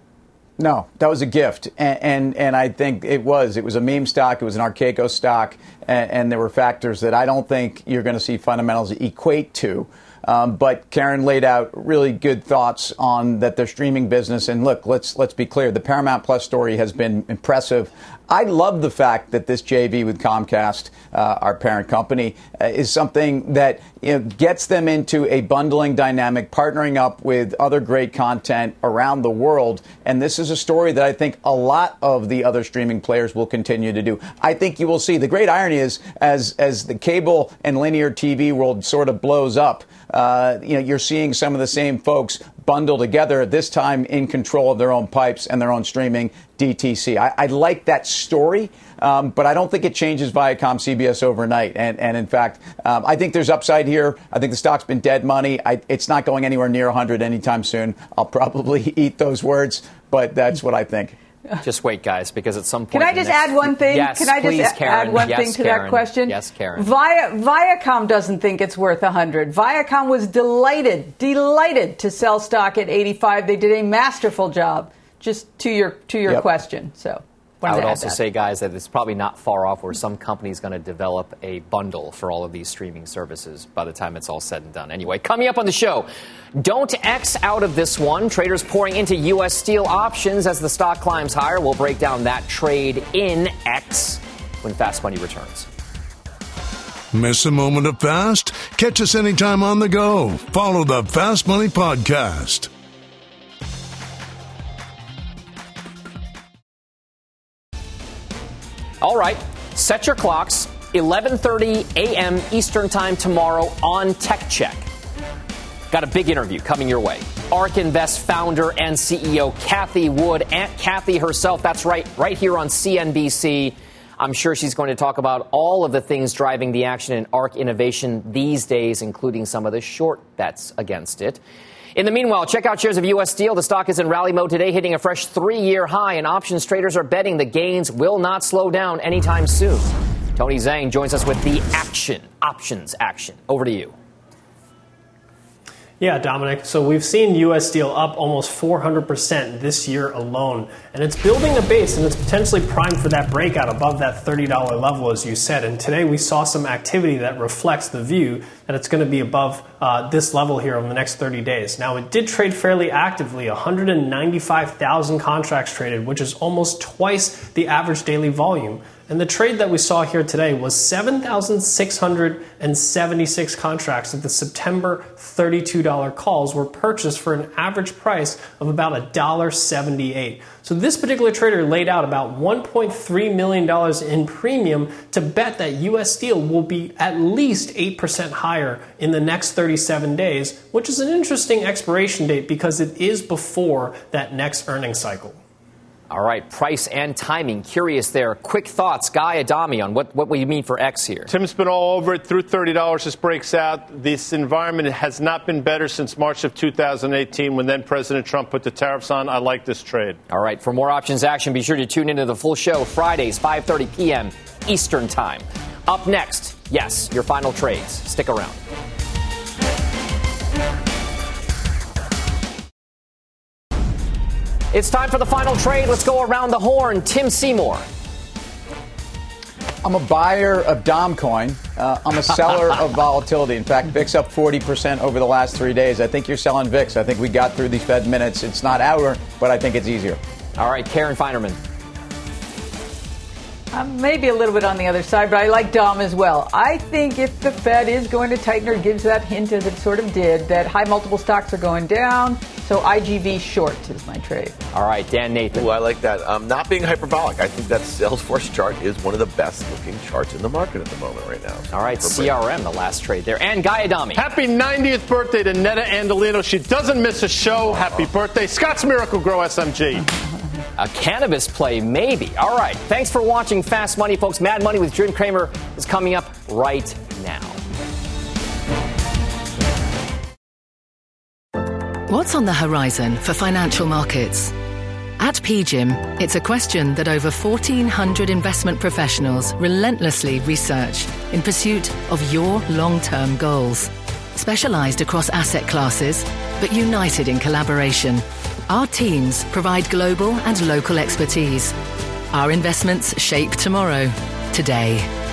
No, that was a gift, and, and, and I think it was. It was a meme stock. It was an Archegos stock, and, and there were factors that I don't think you're going to see fundamentals equate to. Um, but Karen laid out really good thoughts on that their streaming business. And look, let's let's be clear: the Paramount Plus story has been impressive. I love the fact that this JV with Comcast, uh, our parent company, uh, is something that you know, gets them into a bundling dynamic, partnering up with other great content around the world. And this is a story that I think a lot of the other streaming players will continue to do. I think you will see. The great irony is, as as the cable and linear TV world sort of blows up, uh, you know, you're seeing some of the same folks bundle together, this time in control of their own pipes and their own streaming DTC. I, I like that story, um, but I don't think it changes Viacom CBS overnight. And, and in fact, um, I think there's upside here. I think the stock's been dead money. I, it's not going anywhere near 100 anytime soon. I'll probably eat those words, but that's what I think. Just wait, guys, because at some point. Can I just add one thing? Yes, Can I just please, Karen. add one yes, thing to Karen. that question? Yes, Karen. Via, Viacom doesn't think it's worth 100. Viacom was delighted, delighted to sell stock at 85. They did a masterful job. Just to your to your Yep. question. So. I would also that. say, guys, that it's probably not far off where some company is going to develop a bundle for all of these streaming services by the time it's all said and done. Anyway, coming up on the show, don't X out of this one. Traders pouring into U.S. steel options as the stock climbs higher. We'll break down that trade in X when Fast Money returns. Miss a moment of fast? Catch us anytime on the go. Follow the Fast Money Podcast. All right, set your clocks. 11:30 a.m. Eastern Time tomorrow on Tech Check. Got a big interview coming your way. ARK Invest founder and CEO Cathie Wood, Aunt Cathie herself. That's right, right here on CNBC. I'm sure she's going to talk about all of the things driving the action in ARK innovation these days, including some of the short bets against it. In the meanwhile, check out shares of U.S. Steel. The stock is in rally mode today, hitting a fresh three year high, and options traders are betting the gains will not slow down anytime soon. Tony Zhang joins us with the action, options action. Over to you. Yeah, Dominic. So we've seen U.S. Steel up almost 400% this year alone. And it's building a base and it's potentially primed for that breakout above that $30 level, as you said. And today we saw some activity that reflects the view that it's going to be above uh, this level here over the next 30 days. Now, it did trade fairly actively 195,000 contracts traded, which is almost twice the average daily volume. And the trade that we saw here today was 7,676 contracts at the September $32 calls were purchased for an average price of about $1.78. So this particular trader laid out about $1.3 million in premium to bet that US Steel will be at least 8% higher in the next 37 days, which is an interesting expiration date because it is before that next earnings cycle. All right, price and timing. Curious there. Quick thoughts, Guy Adami, on what, what you mean for X here. Tim's been all over it through $30. This breaks out. This environment has not been better since March of 2018 when then President Trump put the tariffs on. I like this trade. All right, for more options action, be sure to tune into the full show Fridays, 5.30 p.m. Eastern Time. Up next, yes, your final trades. Stick around. It's time for the final trade. Let's go around the horn. Tim Seymour. I'm a buyer of Domcoin. Uh, I'm a seller of volatility. In fact, VIX up 40% over the last three days. I think you're selling VIX. I think we got through these Fed minutes. It's not our, but I think it's easier. All right, Karen Finerman. Um, maybe a little bit on the other side, but I like Dom as well. I think if the Fed is going to tighten or gives that hint as it sort of did, that high multiple stocks are going down. So IGV short is my trade. All right, Dan Nathan. Ooh, I like that. Um, not being hyperbolic, I think that Salesforce chart is one of the best looking charts in the market at the moment right now. All right, CRM, the last trade there. And Guy Adami. Happy 90th birthday to Netta Andolino. She doesn't miss a show. Happy birthday. Scotts Miracle-Gro SMG. A cannabis play, maybe. All right. Thanks for watching Fast Money, folks. Mad Money with Jim Cramer is coming up right now. What's on the horizon for financial markets? At PGIM, it's a question that over 1,400 investment professionals relentlessly research in pursuit of your long term goals. Specialized across asset classes, but united in collaboration. Our teams provide global and local expertise. Our investments shape tomorrow, today.